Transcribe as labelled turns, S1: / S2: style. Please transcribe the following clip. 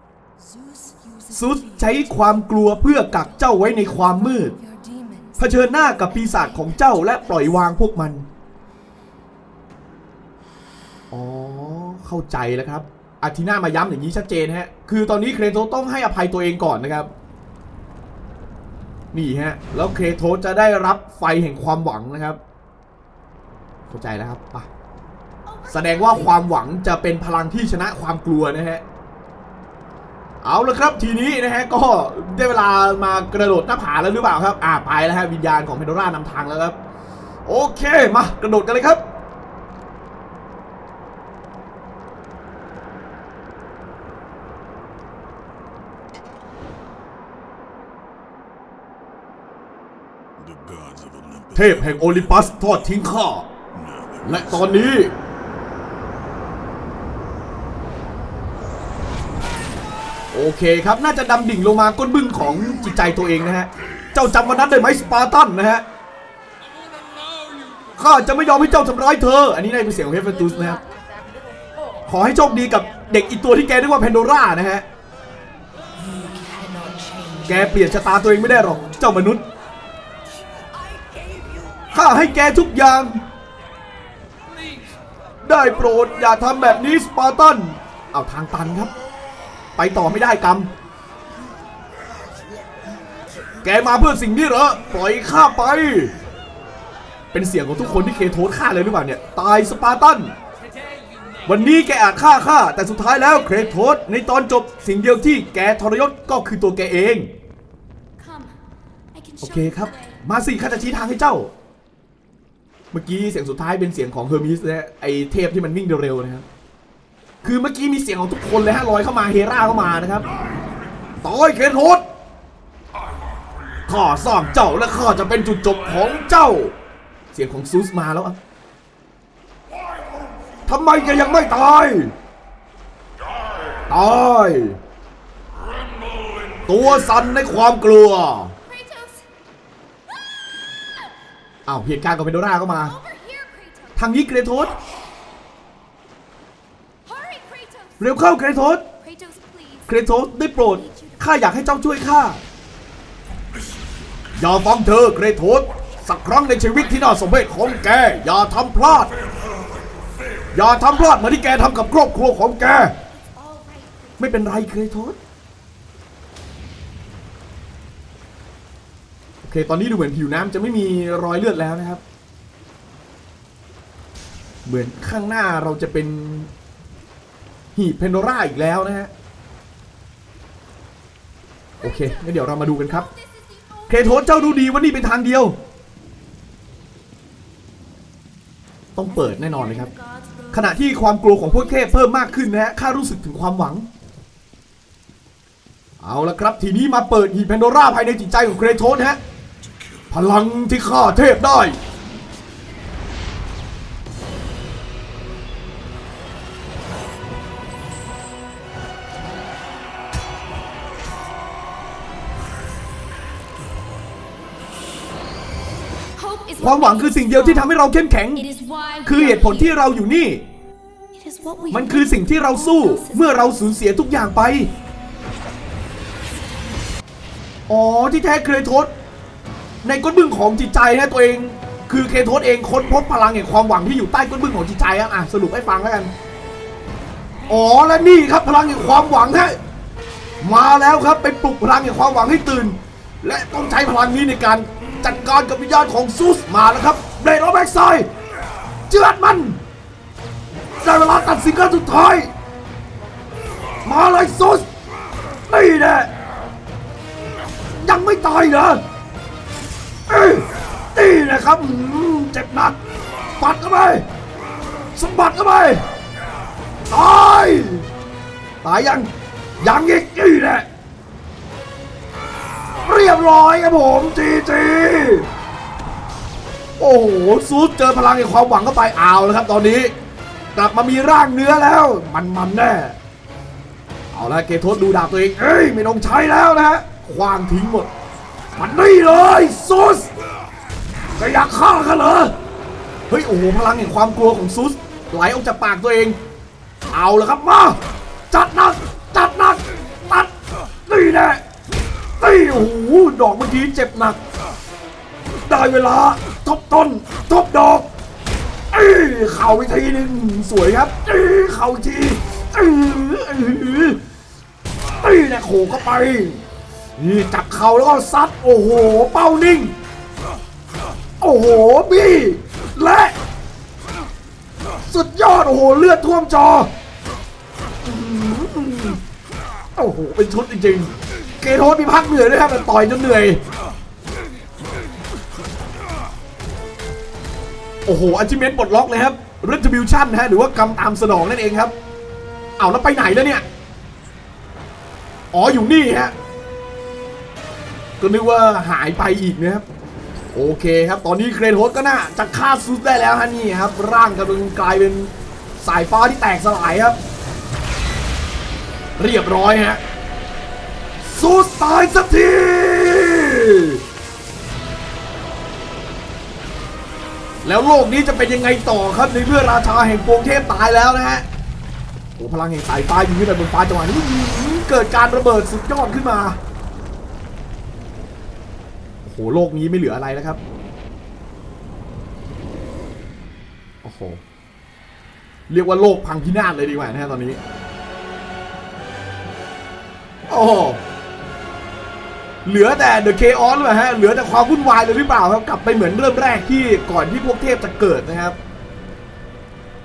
S1: Zeus uses
S2: ซูส
S1: fear
S2: ใช้ความกลัวเพื่อกักเจ้าไว้ในความมืด
S1: of your demons.
S2: เผชิญหน้ากับปีศาจของเจ้าและปล่อยวางพวกมัน อ๋อ เข้าใจแล้วครับอาทิน่ามาย้ำอย่างนี้ชัดเจนฮะ คือตอนนี้เครโทต้องให้อภัยตัวเองก่อนนะครับ นี่ฮะ แล้วเครโทจะได้รับไฟแห่งความหวังนะครับ เข้าใจแล้วครับแสดงว่าความหวังจะเป็นพลังที่ชนะความกลัวนะฮะ เอาละครับทีนี้นะฮะก็ได้เวลามากระโดดหน้าผาแล้วหรือเปล่าครับ อ่าไปแล้วฮะวิญญาณของเพนโดรานำทางแล้วครับ โอเคมากระโดดกันเลยครับ
S3: The gods of Olympus.
S2: เทพแห่งโอลิมปัสทอดทิ้งข้า
S3: Now there
S2: และตอนนี้ โอเคครับน่าจะดำดิ่งลงมาก้นบึ้งของจิตใจตัวเองนะฮะ เจ้าจำวันนั้นได้ไหมสปาร์ตันนะฮะข้าจะไม่ยอมให้เจ้าทำร้ายเธอ อันนี้นาจะเป็นเสียงของเฮฟเฟตุสนะครับ ขอให้โชคดีกับเด็กอีกตัวที่แกเรียกว่าแพนโดร่านะฮะ แกเปลี่ยนชะตาตัวเองไม่ได้หรอก เจ้ามนุษย์ ข้าให้แกทุกอย่าง ได้โปรดอย่าทำแบบนี้สปาร์ตัน เอาทางตันครับ ไปต่อไม่ได้กรรม แกมาเพื่อสิ่งนี้เหรอ ปล่อยข้าไป เป็นเสียงของทุกคนที่เคโทสฆ่าเลยหรือเปล่าเนี่ย ตายสปาร์ตัน วันนี้แกอาจฆ่าข้า แต่สุดท้ายแล้วเครโทสในตอนจบสิ่งเดียวที่แกทรยศก็คือตัวแกเอง
S4: Come. I can
S2: โอ
S4: show
S2: เค
S4: you
S2: ครับ
S4: the way.
S2: มาสิข้าจะชี้ทางให้เจ้า เมื่อกี้เสียงสุดท้ายเป็นเสียงของเฮอร์มิสนะไอเทพที่มันวิ่งเร็วๆนะครับ คือเมื่อกี้มีเสียงของทุกคนเลยฮะลอยเข้ามาเฮราเข้ามานะครับต่อยเคโทสข้าสร้างเจ้าและข้าจะเป็นจุดจบของเจ้า เสียงของซูสมาแล้วอะทำไมแกยังไม่ตาย ตาย ตัวสั่นในความกลัวอ้าวเหตุการณ์กับเปนโดราก็มา ทางนี้เกรโทส เร็วเข้าเกรโทสเกรโทสได้โปรด ข้าอยากให้เจ้าช่วยข้า อย่าฟังเธอเกรโทสสักครั้งในชีวิตที่น่าสมเพชของแก อย่าทำพลาด อย่าทำพลาดเหมือนที่แกทำกับครอบครัวของแก ไม่เป็นไรเกรโทสโอเค ตอนนี้ดูเหมือนผิวน้ำจะไม่มีรอยเลือดแล้วนะครับ เหมือนข้างหน้าเราจะเป็น หีบเพนโดราอีกแล้วนะฮะ โอเคงั้นเดี๋ยวเรามาดูกันครับ เคโทสเจ้าดูดีว่านี่เป็นทางเดียว ต้องเปิดแน่นอนเลยครับ ขณะที่ความกลัวของพวกเทพเพิ่มมากขึ้นนะฮะข้ารู้สึกถึงความหวัง เอาละครับ ทีนี้มาเปิดหีบแพนโดราภายในจิตใจของเครโทสฮะ พลังที่ฆ่าเทพได้ ความหวังคือสิ่งเดียวที่ทำให้เราเข้มแข็ง
S4: It is why we
S2: คือเห
S4: are
S2: ตุผลที่เราอยู่นี่
S4: It is what we
S2: มันคือสิ่งที่เราสู้เมื่อเราสูญเสียทุกอย่างไป อ๋อที่แท้เครโทสในก้นบึ้งของจิตใจนะตัวเอง คือเครโทสเองค้นพบพลังแห่งความหวังที่อยู่ใต้ก้นบึ้งของจิตใจอะอะสรุปให้ฟังแล้วกัน อ๋อและนี่ครับพลังแห่งความหวังฮะมาแล้วครับไปปลุกพลังแห่งความหวังให้ตื่น และต้องใช้พลังนี้ในการ จัดการกับวิญญาณของซูสมาแล้วครับเบรดออฟแบ็กไซด์เจือดมันได้เวลาตัดสินครั้งสุดท้าย มาเลยซุสนี่แน่ยังไม่ตายเหรอเอ้ยนี่นะครับเจ็บหนักปัดเข้าไปสะบัดเข้าไปตายตายยังยังอีกนี่แหละ เรียบร้อยครับผมจีจีโอ้โหซูสเจอพลังแห่งความหวังเข้าไปเอาแล้วครับ ตอนนี้ กลับมามีร่างเนื้อแล้ว มันมันแน่เอาละเกทสดูดาบตัวเองเอ้ยไม่ต้องใช้แล้วนะฮะควางทิ้งหมด มันนี่เลยซุสจะอยากฆ่ากันเหรอเฮ้ยโอ้โหพลังแห่งความกลัวของซุสไหลออกจากปากตัวเอง เอาละครับมาจัดหนักจัดหนักตัดนี่แน่นี่ โอ้โหดอกเมื่อกี้เจ็บหนัก ได้เวลาทบต้นทบดอกเอ้ยเข่าอีกทีหนึ่งสวยครับเอ้ยเข่าอีกทีเอ้ยเอ้ยเอ้ยเนี่ยโขกเข้าไปนี่จับเข่าแล้วก็ซัดโอ้โห เป้านิ่ง โอ้โหบี้และสุดยอดโอ้โหเลือดท่วมจออื้อหือโอ้โห เป็นชุดจริงๆ เกโทสมีพักเหนื่อยด้วยครับแต่ต่อยจนเหนื่อย โอ้โหอั c ิเมนต์ปลดล็อกเลยครับ retribution นะฮะหรือว่ากรรมตามสนองนั่นเองครับ เอาแล้วไปไหนแล้วเนี่ย อ๋ออยู่นี่ฮะ ก็นึกว่าหายไปอีกนะครับ โอเคครับ ตอนนี้เครนโฮสก็น่าจะฆ่าซูสได้แล้วฮะนี่ครับ ร่างกำลังกลายเป็นสายฟ้าที่แตกสลายครับ เรียบร้อยฮะ ซูสตายสักที แล้วโลกนี้จะเป็นยังไงต่อครับในเมื่อราชาแห่งปวงเทพตายแล้วนะฮะโอ้พลังแห่งสายฟ้าอยู่ที่ไหนบนฟ้าจังหวะนี้เกิดการระเบิดสุดยอดขึ้นมาโอ้โหโลกนี้ไม่เหลืออะไรแล้วครับโอ้โหเรียกว่าโลกพังพินาศเลยดีกว่านะฮะตอนนี้โอ้ เหลือแต่เดอะเคออสเลยฮะเหลือแต่ความวุ่นวายเลยหรือเปล่าครับกลับไปเหมือนเริ่มแรกที่ก่อนที่พวกเทพจะเกิดนะครับ